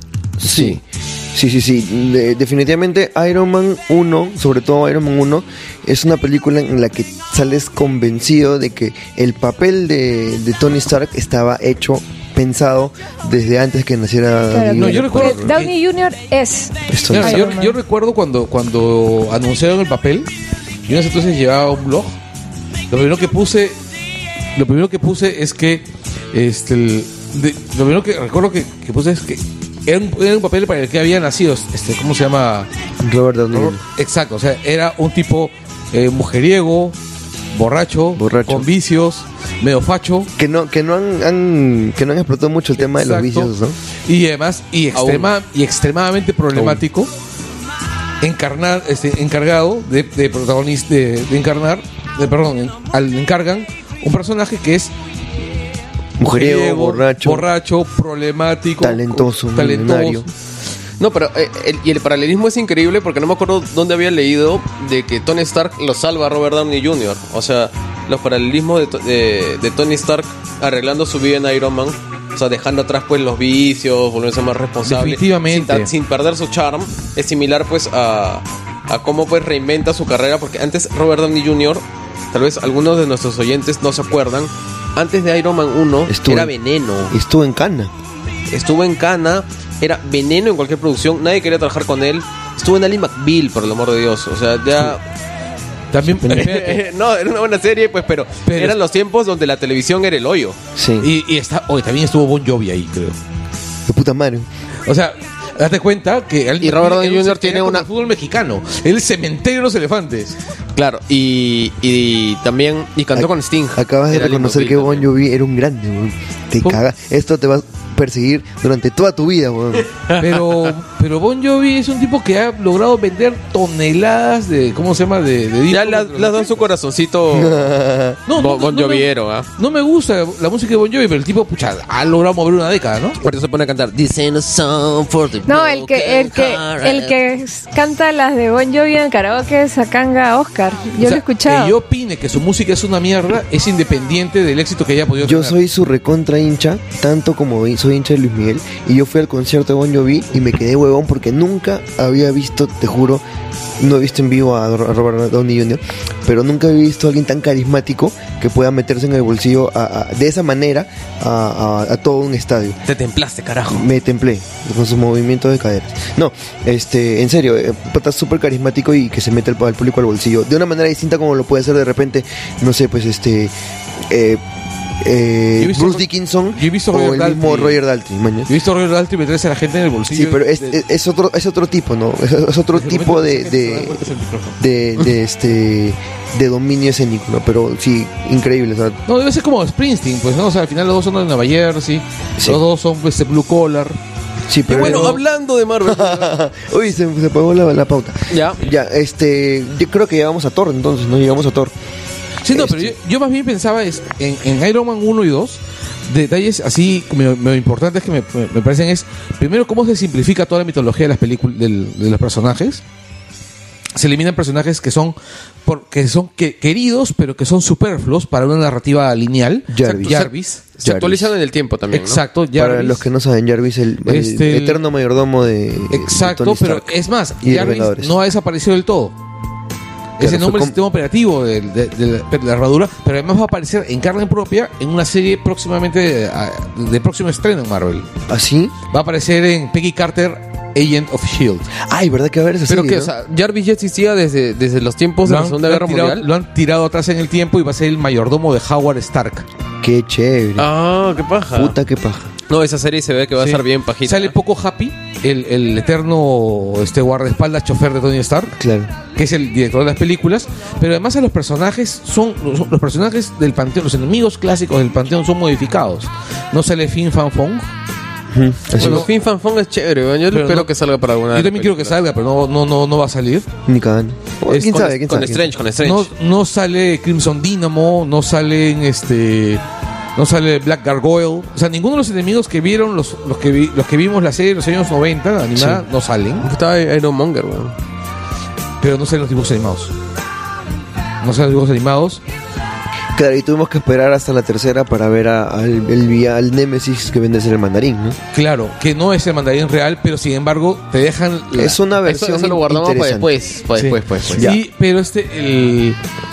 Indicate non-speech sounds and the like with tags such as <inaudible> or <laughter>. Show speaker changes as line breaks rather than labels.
Sí. Sí, sí, sí. De- definitivamente Iron Man 1, sobre todo Iron Man 1, es una película en la que sales convencido de que el papel de, de Tony Stark estaba hecho, pensado desde antes que naciera...
Claro,
Iron
No,
Man.
yo recuerdo-
Porque eh, Downey Jr. es
Esto
Claro,
es-
Iron
yo,
Man.
yo recuerdo cuando, cuando anunciaron el papel, yo en ese entonces llevaba un blog. Lo primero que puse, lo primero que puse es que, este, el- de- lo primero que recuerdo que, que puse es que era un, era un papel para el que había nacido, este, ¿cómo se llama?
Robert Downey. Jr.
Exacto, o sea, era un tipo eh, mujeriego, borracho,
Borracho.
con vicios, medio facho.
Que no, que no han, han- que no han explotado mucho el tema de
Exacto.
los vicios, ¿no?
Y además, y,
Aún.
extrema, y extremadamente problemático, encarnar, este, encargado de, de protagonista, de, de encarnar, de, perdón, en- al, le encargan un personaje que es
Mujeriego,
griego,
borracho.
borracho, problemático,
Talentoso,
co- talentoso.
millonario.
No, pero eh, el- y el paralelismo es increíble porque no me acuerdo dónde había leído de que Tony Stark lo salva a Robert Downey Jr. O sea, los paralelismos de, to- de- de Tony Stark arreglando su vida en Iron Man. O sea, dejando atrás pues los vicios, volviéndose más responsable.
Definitivamente.
Sin, ta- sin perder su charm. Es similar pues a, a cómo pues reinventa su carrera. Porque antes Robert Downey Jr., tal vez algunos de nuestros oyentes no se acuerdan, antes de Iron Man 1
Estuvo-
era veneno
Y estuvo en Cana.
estuvo en Cana, era veneno en cualquier producción, nadie quería trabajar con él. Estuvo en Ali McBeal, por el amor de Dios. O sea, ya.
También,
<laughs>
<laughs>
espérate,
no, era una buena serie, pues, pero,
Pero-
eran los tiempos donde la televisión era el hoyo.
Sí.
y, y está, oye, también estuvo Bon Jovi ahí, creo.
De puta madre.
O sea, date cuenta que él-
Y Robert Downey
era un-
Jr. tiene
era como
una-
el fútbol mexicano, el cementerio de los elefantes.
Claro, y, y también. Y cantó
Ac-
con Sting.
Acabas de
Era Ali
reconocer que
McBeal
Bon
también.
Jovi era un grande, weón. Te
¿Cómo?
cagas. Esto te va a perseguir durante toda tu vida, weón.
<laughs>
Pero, pero Bon Jovi es un tipo que ha logrado vender toneladas de, ¿cómo se llama? De, de
Ya
discos.
las la dan su corazoncito.
<laughs>
No, no,
Bon- Bon
no, no me-
Joviero, ¿ah?
No me gusta la música de Bon Jovi, pero el tipo, pucha, ha logrado mover una década, ¿no?
Por eso se pone a cantar. This ain't a song for the
No, el que, el que,
broken
el que canta las de Bon Jovi en karaoke es Akanga Oscar. Yo
O
lo
sea,
he escuchado.
Que yo opine que su música es una mierda es independiente del éxito que haya podido
Yo
tener.
soy su recontra hincha, tanto como hi- soy hincha de Luis Miguel. Y yo fui al concierto de Bon Jovi y me quedé huevón porque nunca había visto, te juro, no he visto en vivo a Ro- a Robert Downey Jr., pero nunca había visto a alguien tan carismático que pueda meterse en el bolsillo a- a- de esa manera a- a- a todo un estadio.
Te templaste, carajo.
Me templé con sus movimientos de caderas. No, este, en serio, eh, pata súper carismático y que se mete al, al público al bolsillo. De una manera distinta como lo puede hacer de repente, no sé, pues este. eh, eh,
Yo he visto-
Bruce Dickinson
yo he visto
o
Roger
el
Daltrey.
mismo Roger Daltrey. mañas.
Yo he visto a Roger Daltrey meterse a la gente en el bolsillo.
Sí, pero es,
De-
es- es otro es otro tipo, ¿no? Es, es otro
Desde el
tipo
momento
de
que se da
de,
vueltas el micrófono.
de, de, este de dominio escénico, ¿no? Pero sí, increíble, o sea,
No, debe ser como Springsteen, pues, ¿no? O sea, al final los dos son de Nueva Jersey,
Sí.
los dos son este, blue collar.
sí,
Y
pero
bueno, hablando de
<laughs>
Marvel.
Uy, se, se apagó la, la pauta.
ya.
Ya, este, yo creo que llegamos a Thor entonces, ¿no? Llegamos a Thor.
Sí, no,
Este.
pero yo, yo más bien pensaba es, en, en Iron Man 1 y 2, detalles así me- me importantes que me, me- me parecen es, primero, cómo se simplifica toda la mitología de las películas, del- de los personajes. Se eliminan personajes que son por- que son que- queridos, pero que son superfluos para una narrativa lineal.
Jarvis.
Jarvis.
Se actualizan en el tiempo también. ¿no?
Exacto, Jarvis.
Para los que no saben, Jarvis el, el
Este, el-
eterno mayordomo de de
Exacto,
Tony
pero
Stark.
es más,
y de los
Jarvis
Vengadores.
no ha desaparecido del todo. Ese nombre
fue
del
com-
sistema operativo de, de- de la, de la herradura, pero además va a aparecer en carne propia en una serie próximamente eh, de, próximo estreno en Marvel.
¿Así?
Va a aparecer en Peggy Carter, Agent of Shield.
Ay, ¿verdad que va a haber esa
Pero
serie,
que,
no?
o sea, Jarvis ya existía desde, desde los tiempos de la Segunda Guerra
tirado,
Mundial.
lo han tirado atrás en el tiempo y va a ser el mayordomo de Howard Stark.
Qué chévere.
Ah, qué paja.
Puta, qué paja.
No, esa serie se ve que va
Sí.
a estar bien pajita.
Sale poco Happy, el, el eterno este guardaespaldas chofer de Tony Stark.
Claro.
que es el director de las películas, pero además a los personajes son los, los personajes del panteón, los enemigos clásicos del panteón son modificados. No sale Fin Fan Fong.
Ujú, así.
Bueno, Fin Fan Fong es chévere, weón. yo
Pero
espero
no-
que salga para alguna.
Yo también quiero que salga, pero no no no, no va a salir.
Ni cagando.
Es
¿Quién
Con,
sabe? ¿Quién
con
sabe?
Strange, con Strange.
No no sale Crimson Dynamo, no salen este no sale Black Gargoyle, o sea, ninguno de los enemigos que vieron los los que vi- los que vimos la serie de los años 90 animada no salen,
Estaba Iron Monger, weón.
pero no salen los dibujos animados. No salen los dibujos animados.
Claro, y tuvimos que esperar hasta la tercera para ver a- al, el, vi- al Némesis que vende ser el mandarín, ¿no?
Claro, que no es el mandarín real, pero sin embargo te dejan la-
Es una versión
Eso, eso lo guardamos para
interesante.
después. Para
Sí.
después, pues. pues.
Y, pero este, el-